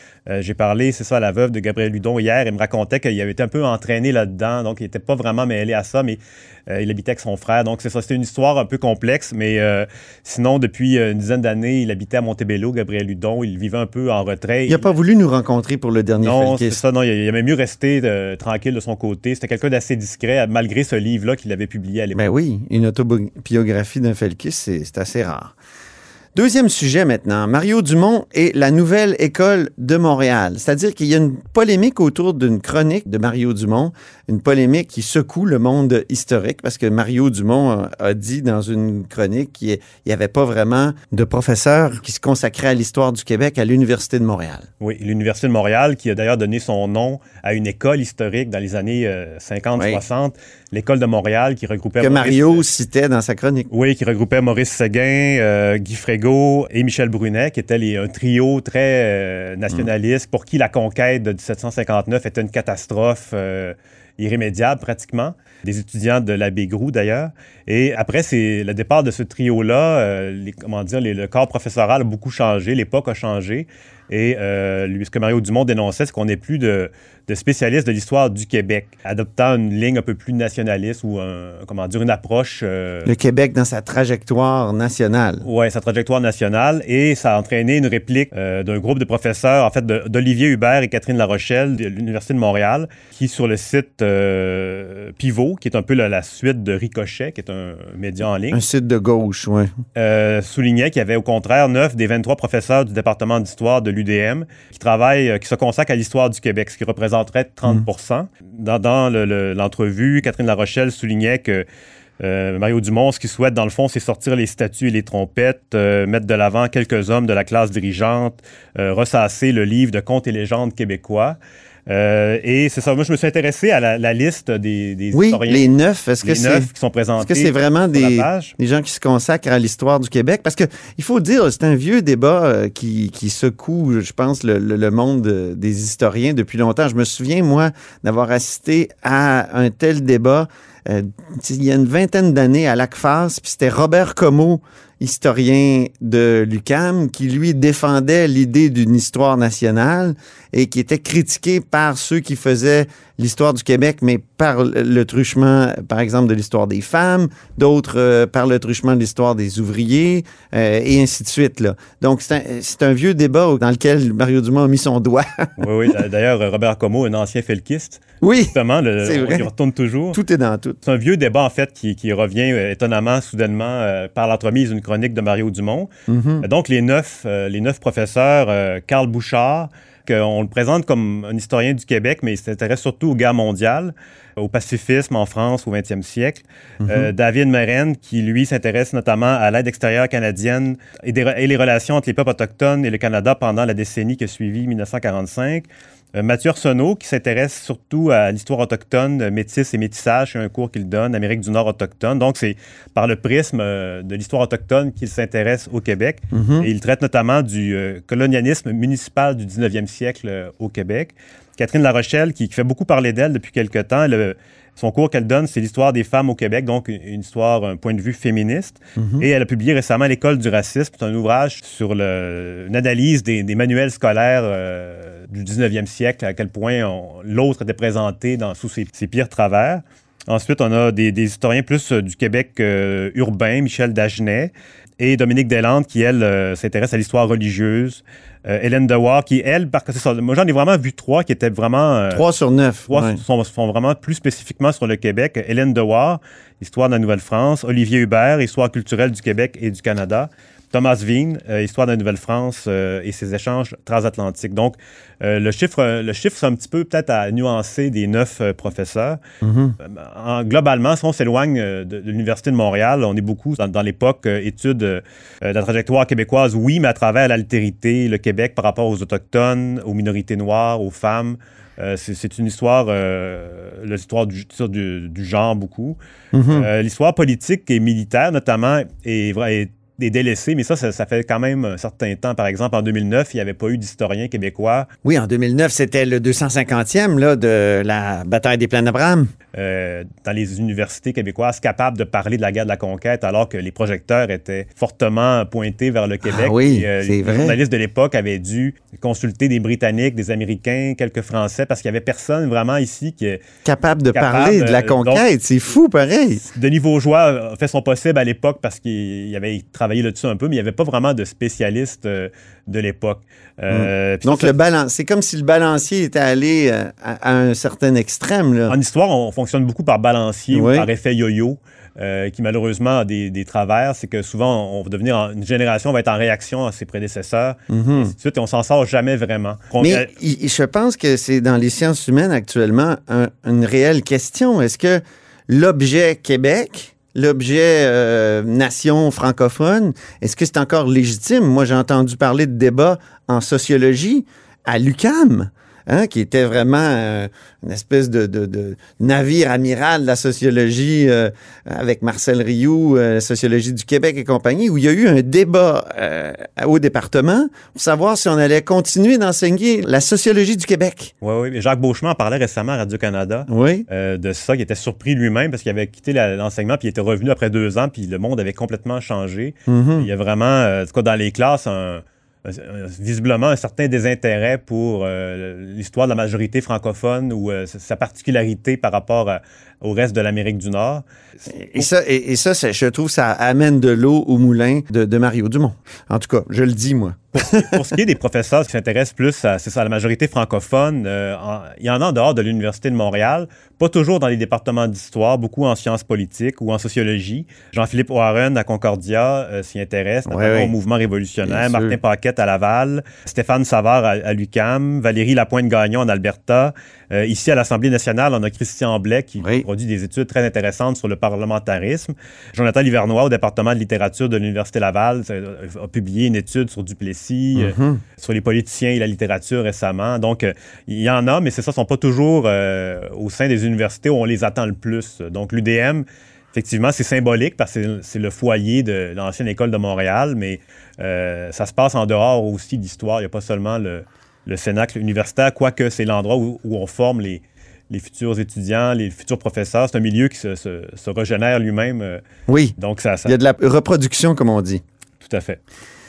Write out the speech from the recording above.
Euh, J'ai parlé, c'est ça, à la veuve de Gabriel Ludon hier. Il me racontait qu'il avait été un peu entraîné là-dedans, donc il n'était pas vraiment mêlé à ça, mais euh, il habitait avec son frère. Donc c'est ça, c'était une histoire un peu complexe, mais euh, sinon, depuis une dizaine d'années, il habitait à Montebello, Gabriel Ludon. Il vivait un peu en retrait. Il n'a pas voulu nous rencontrer pour le dernier Non, c'est ça, non, il, il aimait mieux rester tranquille de son côté. C'était quelqu'un d'assez discret, malgré ce livre-là qu'il avait publié à l'époque. Ben oui, une autobiographie d'un Felkis, c'est assez rare. Deuxième sujet maintenant, Mario Dumont et la nouvelle école de Montréal. C'est-à-dire qu'il y a une polémique autour d'une chronique de Mario Dumont, une polémique qui secoue le monde historique parce que Mario Dumont a, dit dans une chronique qu'il n'y avait pas vraiment de professeur qui se consacrait à l'histoire du Québec à l'Université de Montréal. Oui, l'Université de Montréal, qui a d'ailleurs donné son nom à une école historique dans les années euh, 50-60, l'école de Montréal, qui regroupait... Que Maurice- Mario citait dans sa chronique. Oui, qui regroupait Maurice Séguin, euh, Guy Frégaud et Michel Brunet, qui étaient les- un trio très euh, nationaliste, pour qui la conquête de 1759 était une catastrophe euh, irrémédiable pratiquement. Des étudiants de l'abbé Groux d'ailleurs. Et après, c'est le départ de ce trio-là, euh, les- comment dire, les- le corps professoral a beaucoup changé, l'époque a changé. Et euh, lui, ce que Mario Dumont dénonçait, c'est qu'on n'est plus de, de spécialistes de l'histoire du Québec, adoptant une ligne un peu plus nationaliste ou un, comment dire, une approche euh, Le Québec dans sa trajectoire nationale. Ouais, sa trajectoire nationale et ça a entraîné une réplique euh, d'un groupe de professeurs, en fait, d'Olivier Hubert et Catherine Larochelle de l'Université de Montréal, qui sur le site euh, Pivot, qui est un peu la, la suite de Ricochet, qui est un média en ligne, Un site de gauche, oui. soulignait qu'il y avait au contraire 9 des 23 professeurs du département d'histoire de l'UDM qui travaillent, euh, qui se consacrent à l'histoire du Québec, ce qui représenterait 30 Dans, dans le- le- l'entrevue, Catherine Larochelle soulignait que euh, Mario Dumont, ce qu'il souhaite, dans le fond, c'est sortir les statues et les trompettes, euh, mettre de l'avant quelques hommes de la classe dirigeante, euh, ressasser le livre de contes et légendes québécois. Euh, et c'est ça, moi, je me suis intéressé à la, la liste des, des Oui, historiens. les neuf. Est-ce que c'est qui sont est-ce présentés. que c'est vraiment des, des gens qui se consacrent à l'histoire du Québec? Parce que il faut dire, c'est un vieux débat euh, qui, qui secoue, je pense, le, le- le monde des historiens depuis longtemps. Je me souviens, moi, d'avoir assisté à un tel débat euh, il y a une vingtaine d'années à l'ACFAS, puis c'était Robert Comeau, historien de l'UCAM, qui lui défendait l'idée d'une histoire nationale et qui était critiqué par ceux qui faisaient l'histoire du Québec, mais par le truchement, par exemple, de l'histoire des femmes, d'autres euh, par le truchement de l'histoire des ouvriers, euh, et ainsi de suite. Là. Donc, c'est un, vieux débat dans lequel Mario Dumont a mis son doigt. Oui, oui. D'ailleurs, Robert Como, un ancien felkiste, oui, justement, le, vrai. y retourne toujours. tout est dans tout. C'est un vieux débat, en fait, qui, qui revient euh, étonnamment, soudainement, euh, par l'entremise d'une chronique de Mario Dumont. Mhm. Euh, Donc, les neuf, les neuf professeurs, euh, Karl Qu'on le présente comme un historien du Québec, mais il s'intéresse surtout aux guerres mondiales, au pacifisme en France au 20e siècle. Euh, David Meren, qui, lui, s'intéresse notamment à l'aide extérieure canadienne et, des et les relations entre les peuples autochtones et le Canada pendant la décennie qui a suivi 1945. Euh, Mathieu Arsenault, qui s'intéresse surtout à l'histoire autochtone, euh, métis et métissage, c'est un cours qu'il donne, Amérique du Nord autochtone. Donc, c'est par le prisme euh, de l'histoire autochtone qu'il s'intéresse au Québec. Mhm. Et il traite notamment du colonialisme municipal du 19e siècle au Québec. Catherine Larochelle, qui, qui fait beaucoup parler d'elle depuis quelque temps, elle, son cours qu'elle donne, c'est l'histoire des femmes au Québec, donc une, histoire, un point de vue féministe. Et elle a publié récemment L'école du racisme. C'est un ouvrage sur le- une analyse des, des manuels scolaires euh, du 19e siècle, à quel point l'autre était présenté dans, sous ses, ses pires travers. Ensuite, on a des, des historiens plus euh, du Québec euh, urbain, Michel Dagenet et Dominique Deslandes, qui, elle, euh, s'intéresse à l'histoire religieuse. Euh, Hélène Dewar, qui, elle, parce que c'est ça, moi j'en ai vraiment vu trois qui étaient vraiment... 3 sur 9. Trois sont, sont vraiment plus spécifiquement sur le Québec. Hélène Dewar, Histoire de la Nouvelle-France. Olivier Hubert, Histoire culturelle du Québec et du Canada. Thomas Veen, euh, Histoire de la Nouvelle-France euh, et ses échanges transatlantiques. Donc, euh, le chiffre, le chiffre, c'est un petit peu peut-être à nuancer des neuf professeurs. En- globalement, si on s'éloigne de, de l'Université de Montréal, on est beaucoup dans, dans l'époque études de la trajectoire québécoise, oui, mais à travers l'altérité, le Québec par rapport aux Autochtones, aux minorités noires, aux femmes. Euh, c'est c'est une histoire, euh, l'histoire du, sur du, du genre beaucoup. Euh, l'histoire politique et militaire, notamment, est, est, est délaissée, mais ça, ça, ça fait quand même un certain temps. Par exemple, en 2009, il n'y avait pas eu d'historien québécois. Oui, en 2009, c'était le 250e là, de la bataille des plaines d'Abraham. euh, dans les universités québécoises capables de parler de la guerre de la conquête alors que les projecteurs étaient fortement pointés vers le Québec. Ah oui, Et, euh, c'est les vrai. journalistes de l'époque avaient dû consulter des Britanniques, des Américains, quelques Français, parce qu'il n'y avait personne vraiment ici qui... Capable de Capable, parler de la euh, conquête. C'est fou, pareil. Denis Vaugeois a fait son possible à l'époque parce qu'il avait travaillé là-dessus un peu, mais il n'y avait pas vraiment de spécialistes euh, de l'époque. Euh, puis Donc, ça, le balan- c'est comme si le balancier était allé euh, à, à un certain extrême. Là. En histoire, on fonctionne beaucoup par balancier Oui. ou par effet yo-yo, euh, qui malheureusement a des, des travers. C'est que souvent, on va devenir en- une génération va être en réaction à ses prédécesseurs, et ainsi de suite, et on s'en sort jamais vraiment. On- Mais il- je pense que c'est dans les sciences humaines actuellement un- une réelle question. Est-ce que l'objet Québec, l'objet euh, nation francophone, est-ce que c'est encore légitime? Moi, j'ai entendu parler de débats en sociologie à l'UCAM. Hein, qui était vraiment euh, une espèce de, de- de navire amiral de la sociologie euh, avec Marcel Rioux, euh, sociologie du Québec et compagnie, où il y a eu un débat euh, au département pour savoir si on allait continuer d'enseigner la sociologie du Québec. Oui, oui. mais Jacques Beauchemin en parlait récemment à Radio-Canada. Oui. euh, de ça, qui était surpris lui-même parce qu'il avait quitté l'enseignement puis il était revenu après deux ans puis le monde avait complètement changé. Mhm. Il y a vraiment, euh, en tout cas dans les classes, un- visiblement un certain désintérêt pour euh, l'histoire de la majorité francophone ou euh, sa particularité par rapport à- au reste de l'Amérique du Nord. Et ça, et, et ça, je trouve, ça amène de l'eau au moulin de, de Mario Dumont. En tout cas, je le dis, moi. Pour ce qui est des professeurs qui s'intéressent plus à, c'est ça, à la majorité francophone, euh, en- il y en a en dehors de l'Université de Montréal, pas toujours dans les départements d'histoire, beaucoup en sciences politiques ou en sociologie. Jean-Philippe Warren à Concordia euh, s'y intéresse, notamment ouais. au mouvement révolutionnaire. Martin Paquette à Laval, Stéphane Savard à, à l'UQAM, Valérie Lapointe-Gagnon en Alberta. Euh, ici, à l'Assemblée nationale, on a Christian Blais qui Oui. Produit des études très intéressantes sur le parlementarisme. Jonathan Livernois, au département de littérature de l'Université Laval, euh, a publié une étude sur Duplessis, euh, Mhm. sur les politiciens et la littérature récemment. Donc, euh, il y en a, mais c'est ça, ne sont pas toujours euh, au sein des universités où on les attend le plus. Donc, l'UDM, effectivement, c'est symbolique parce que c'est- le foyer de l'ancienne école de Montréal, mais euh, ça se passe en dehors aussi d'histoire. Il n'y a pas seulement le, le Cénacle universitaire, quoique c'est l'endroit où, où on forme les, les futurs étudiants, les futurs professeurs. C'est un milieu qui se, se- se régénère lui-même. euh, Oui, donc, ça, ça il y a de la reproduction, comme on dit. tout à fait.